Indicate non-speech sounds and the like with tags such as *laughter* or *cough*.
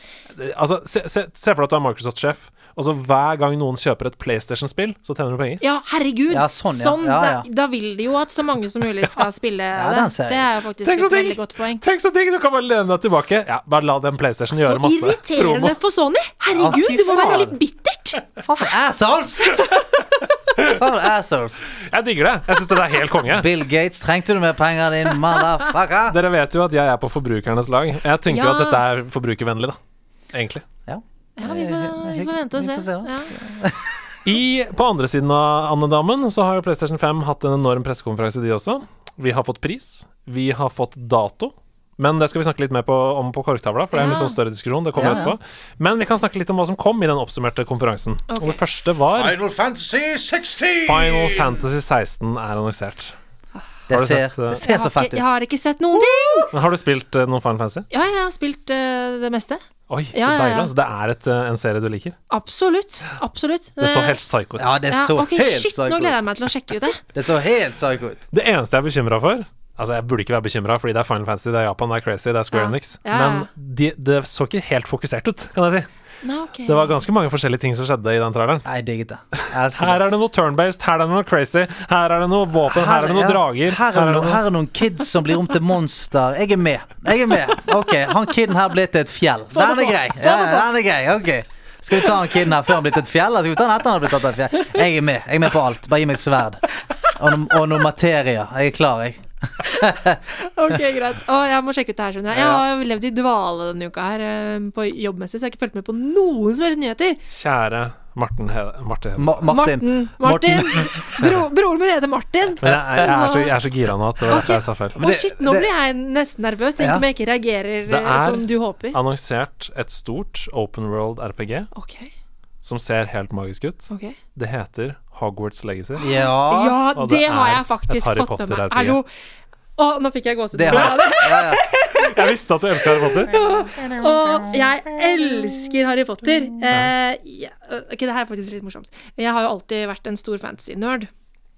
Det- Altså, se, se, se for deg at du er Microsoft-sjef, og så hver gang noen kjøper et PlayStation-spill, så tjener du penger. Ja, herregud! Ja, sånn, ja. Ja, ja. Da, da vil de jo at så mange *laughs* som mulig skal spille den det. ser jeg. Det er jo faktisk Tenk et så digg! veldig godt poeng. Tenk så digg! Du kan bare lene deg tilbake. Ja, bare la den PlayStation Så gjøre masse promo. irriterende for Sony! Herregud, Ja, fy det må være faen. litt bittert! Faen *laughs* for assholes! Faen for assholes. Jeg digger det. Jeg syns det er helt *laughs* konge. Bill Gates, trengte du mer penger, din motherfucker? Dere vet jo at jeg er på forbrukernes lag. Jeg tenker jo Ja. at dette er forbrukervennlig, da. Egentlig. Ja. Ja, vi får, vi får vente og Vi får se se. da. Ja. I, på andre siden av andedammen så har jo PlayStation 5 hatt en enorm pressekonferanse, de også. Vi har fått pris. Vi har fått dato. Men det skal vi snakke litt mer på, om på korktavla, for det er en litt Ja. sånn større diskusjon. Det kommer Ja, ja. etterpå. Men vi kan snakke litt om hva som kom i den oppsummerte konferansen. Og det første var Final Fantasy 16! Final Fantasy 16 er annonsert. Det Har du ser, sett, eh, det Jeg ser så har, fett ikke, ut. jeg har ikke sett noen ting! Men har du spilt eh, noen Final Fantasy? Ja, jeg har spilt eh, det meste. Oi, så Ja, ja, deilig. ja. Altså, det er et, eh, en serie du liker. Absolutt. Absolutt. Eh, Det så helt psycho ut. Ja, det ja, så ok, helt Shit, nå psyko gleder jeg ut. meg til å sjekke ut det. Det så helt psyko ut. Det eneste jeg er bekymra for Altså, jeg burde ikke være bekymra, fordi det er Final Fantasy, det er Japan, det er crazy, det er Square Ja. Enix. Ja, ja. Men de, det så ikke helt fokusert ut, kan jeg si. Nei, ok. Det var ganske mange forskjellige ting som skjedde i den traileren. Nei, jeg digget det. Jeg elsker det. Her er det noe turn-based, her er det noe crazy, her er det noe våpen, her er det ja. noen drager. Her er, det noen, her er noen kids som blir om til monster. Jeg er med. Jeg er med. Ok, Han kiden her blir til et fjell. Den er grei. Ja, den er grei. Ok. Skal vi ta han kiden her før han blir til et fjell, eller skal vi ta han etter han har blitt til et fjell? Jeg er med. Jeg er med på alt. Bare gi meg et sverd. Og noen, og noen materia. Jeg er klar, jeg. *laughs* Ok, greit. Å, jeg må sjekke ut det her, skjønner jeg. Jeg har jo levd i dvale denne uka her eh, på jobbmessig, så jeg har ikke fulgt med på noen som helst nyheter. Kjære Marten Hede... Marte Hede. Ma Martin. Martin. *laughs* Bro, broren min heter Martin. Men jeg, jeg, er så, jeg er så gira nå at det var Ok. derfor jeg sa feil. Men Å, det- shit, nå det- blir jeg nesten nervøs. Tenk Ja. om jeg ikke reagerer Det eh, er- som du håper. Annonsert et stort open world RPG Ok, som ser helt magisk ut. ok. Det heter Hogwarts Legacy. Ja. Ja, Og det, det har er jeg faktisk et Harry fått med Potter meg. RPG. Hallo. Å, nå fikk jeg gåsehud. Det har jeg. Ja, ja. Jeg visste at du elska Harry Potter. Og jeg elsker Harry Potter. Eh, ja, ok, det her er faktisk litt morsomt. Jeg har jo alltid vært en stor fantasy-nerd.